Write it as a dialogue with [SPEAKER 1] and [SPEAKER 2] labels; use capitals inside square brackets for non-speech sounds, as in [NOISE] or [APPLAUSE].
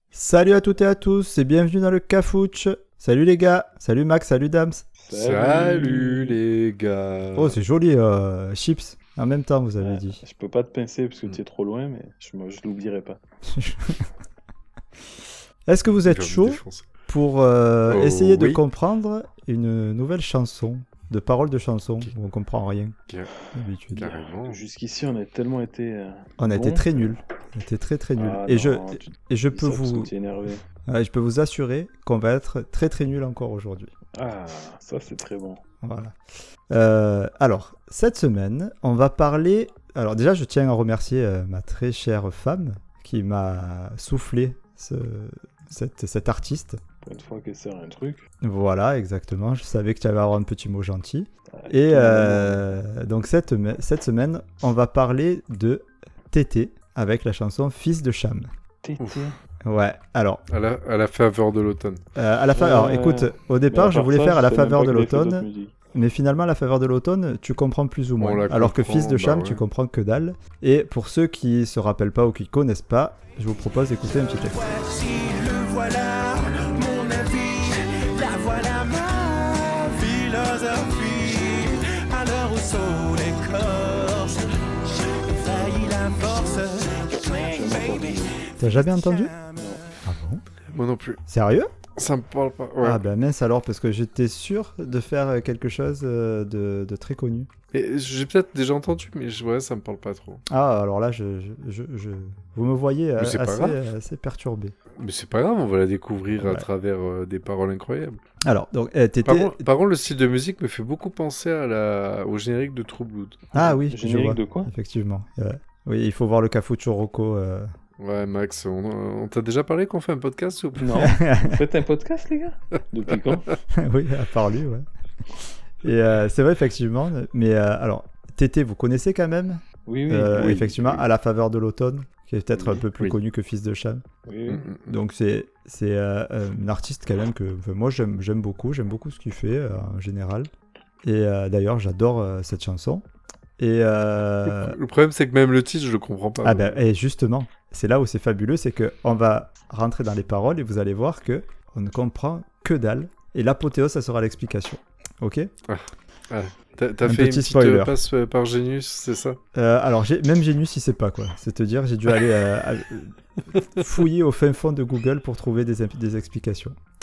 [SPEAKER 1] Salut à toutes et à tous et bienvenue dans le Cafouche. Salut les gars, salut Max, salut Dams.
[SPEAKER 2] Salut les gars.
[SPEAKER 1] Oh, c'est joli, euh, chips. En même temps, vous avez
[SPEAKER 3] Ouais,
[SPEAKER 1] dit.
[SPEAKER 3] Euh,
[SPEAKER 1] [LAUGHS]
[SPEAKER 3] Je peux pas te pincer
[SPEAKER 1] Mm.
[SPEAKER 3] parce que tu es trop loin, mais je, me- je l'oublierai pas.
[SPEAKER 1] Est-ce que vous êtes
[SPEAKER 2] J'ai envie de
[SPEAKER 1] chaud
[SPEAKER 2] défoncer.
[SPEAKER 1] pour euh,
[SPEAKER 2] Oh,
[SPEAKER 1] essayer de
[SPEAKER 2] oui.
[SPEAKER 1] comprendre une nouvelle chanson, de paroles de chanson
[SPEAKER 2] Qui-
[SPEAKER 1] où on comprend rien
[SPEAKER 2] qui-
[SPEAKER 1] d'habitude.
[SPEAKER 2] Carrément.
[SPEAKER 3] Jusqu'ici, on a tellement été. euh,
[SPEAKER 1] On a été
[SPEAKER 3] Bon.
[SPEAKER 1] très nuls. On était très très nuls.
[SPEAKER 3] ah
[SPEAKER 1] et,
[SPEAKER 3] non,
[SPEAKER 1] je,
[SPEAKER 3] tu dis
[SPEAKER 1] et je
[SPEAKER 3] ça
[SPEAKER 1] peux
[SPEAKER 3] parce que
[SPEAKER 1] vous,
[SPEAKER 3] t'es énervé.
[SPEAKER 1] ouais, je peux vous assurer qu'on va être très très nuls encore aujourd'hui.
[SPEAKER 3] Ah, ça c'est très bon.
[SPEAKER 1] Voilà. Euh, alors, cette semaine, on va parler. Alors, déjà, je tiens à remercier euh, ma très chère femme qui m'a soufflé ce, cette- cet artiste.
[SPEAKER 3] Pour une fois que sert un truc.
[SPEAKER 1] Voilà, exactement. Je savais que tu allais avoir un petit mot gentil.
[SPEAKER 3] ah,
[SPEAKER 1] Et
[SPEAKER 3] tout le
[SPEAKER 1] euh, donc, cette, me- cette semaine, on va parler de Tété avec la chanson Fils de Cham.
[SPEAKER 3] monde-
[SPEAKER 2] Ouf.
[SPEAKER 1] Ouais, alors,
[SPEAKER 2] À la, à la faveur de l'automne.
[SPEAKER 1] euh, à la fin,
[SPEAKER 3] Ouais,
[SPEAKER 1] alors
[SPEAKER 3] ouais,
[SPEAKER 1] écoute,
[SPEAKER 3] ouais.
[SPEAKER 1] au
[SPEAKER 3] Mais
[SPEAKER 1] départ, je
[SPEAKER 3] part
[SPEAKER 1] voulais
[SPEAKER 3] ça,
[SPEAKER 1] faire à la
[SPEAKER 3] savais même
[SPEAKER 1] faveur
[SPEAKER 3] pas
[SPEAKER 1] de
[SPEAKER 3] qu'il avait fait
[SPEAKER 1] l'automne.
[SPEAKER 3] d'autres musiques.
[SPEAKER 1] Mais finalement, à la faveur de l'automne, tu comprends plus ou moins.
[SPEAKER 2] On la
[SPEAKER 1] Alors que
[SPEAKER 2] comprend,
[SPEAKER 1] Fils de Cham,
[SPEAKER 2] bah ouais.
[SPEAKER 1] tu comprends que dalle. Et pour ceux qui se rappellent pas ou qui connaissent pas, je vous propose d'écouter un petit texte.
[SPEAKER 4] Voici le voilà, mon avis, la voilà ma philosophie. À l'heure où sont les corses, j'ai failli la force.
[SPEAKER 1] T'as jamais entendu Ah bon
[SPEAKER 2] Moi non plus.
[SPEAKER 1] Sérieux
[SPEAKER 2] Ça me parle pas. Ouais.
[SPEAKER 1] Ah ben mince alors, parce que j'étais sûr de faire euh, quelque chose euh, de, de très connu.
[SPEAKER 2] Et J'ai peut-être déjà entendu, mais je- ouais, ça me parle pas trop.
[SPEAKER 1] Ah, alors là, je, je- je- je- vous me voyez euh,
[SPEAKER 2] Mais c'est
[SPEAKER 1] assez,
[SPEAKER 2] pas grave.
[SPEAKER 1] assez perturbé.
[SPEAKER 2] Mais c'est pas grave, on va la découvrir à
[SPEAKER 1] Ouais.
[SPEAKER 2] travers euh, des paroles incroyables.
[SPEAKER 1] Alors, donc, euh,
[SPEAKER 2] Par
[SPEAKER 1] t'étais...
[SPEAKER 2] contre, par contre, le style de musique me fait beaucoup penser à la... au générique de True Blood.
[SPEAKER 1] Ah oui, je
[SPEAKER 3] Générique
[SPEAKER 1] vois.
[SPEAKER 3] de quoi
[SPEAKER 1] Effectivement. ouais. Oui, il faut voir le Cafucho Rocco. euh.
[SPEAKER 2] Ouais, Max, on, on t'a déjà parlé qu'on fait un podcast ou [LAUGHS]
[SPEAKER 3] Non. Vous faites un podcast, les
[SPEAKER 1] [LAUGHS]
[SPEAKER 3] gars Depuis quand
[SPEAKER 1] oui, à part lui, ouais. Et euh, c'est vrai, effectivement. Mais euh, alors, Tété, vous connaissez quand même
[SPEAKER 3] Oui, oui.
[SPEAKER 1] Euh,
[SPEAKER 3] oui,
[SPEAKER 1] Effectivement,
[SPEAKER 3] oui,
[SPEAKER 1] à la faveur de l'automne, qui est peut-être un peu plus
[SPEAKER 2] Oui.
[SPEAKER 1] connu que Fils de Cham.
[SPEAKER 3] oui, oui.
[SPEAKER 2] Mm, mm,
[SPEAKER 1] Donc, c'est c'est euh, euh, un artiste quand même que enfin, moi, j'aime j'aime beaucoup. J'aime beaucoup ce qu'il fait euh, en général. Et euh, d'ailleurs, j'adore euh, cette chanson. Et, euh,
[SPEAKER 2] mm. Le problème, c'est que même le titre, je le comprends pas.
[SPEAKER 1] ah ben, et justement, c'est là où c'est fabuleux, c'est que on va rentrer dans les paroles et vous allez voir que on ne comprend que dalle. Et l'apothéose, ça sera l'explication. Ok
[SPEAKER 2] T'as t'as
[SPEAKER 1] un
[SPEAKER 2] fait
[SPEAKER 1] petit
[SPEAKER 2] une petite
[SPEAKER 1] spoiler.
[SPEAKER 2] euh, passe euh, par Genius, c'est ça
[SPEAKER 1] Euh, alors, j'ai- même Genius, il sait pas quoi. C'est te dire, j'ai dû aller euh, à- euh, fouiller au fin fond de Google pour trouver des, imp- des explications.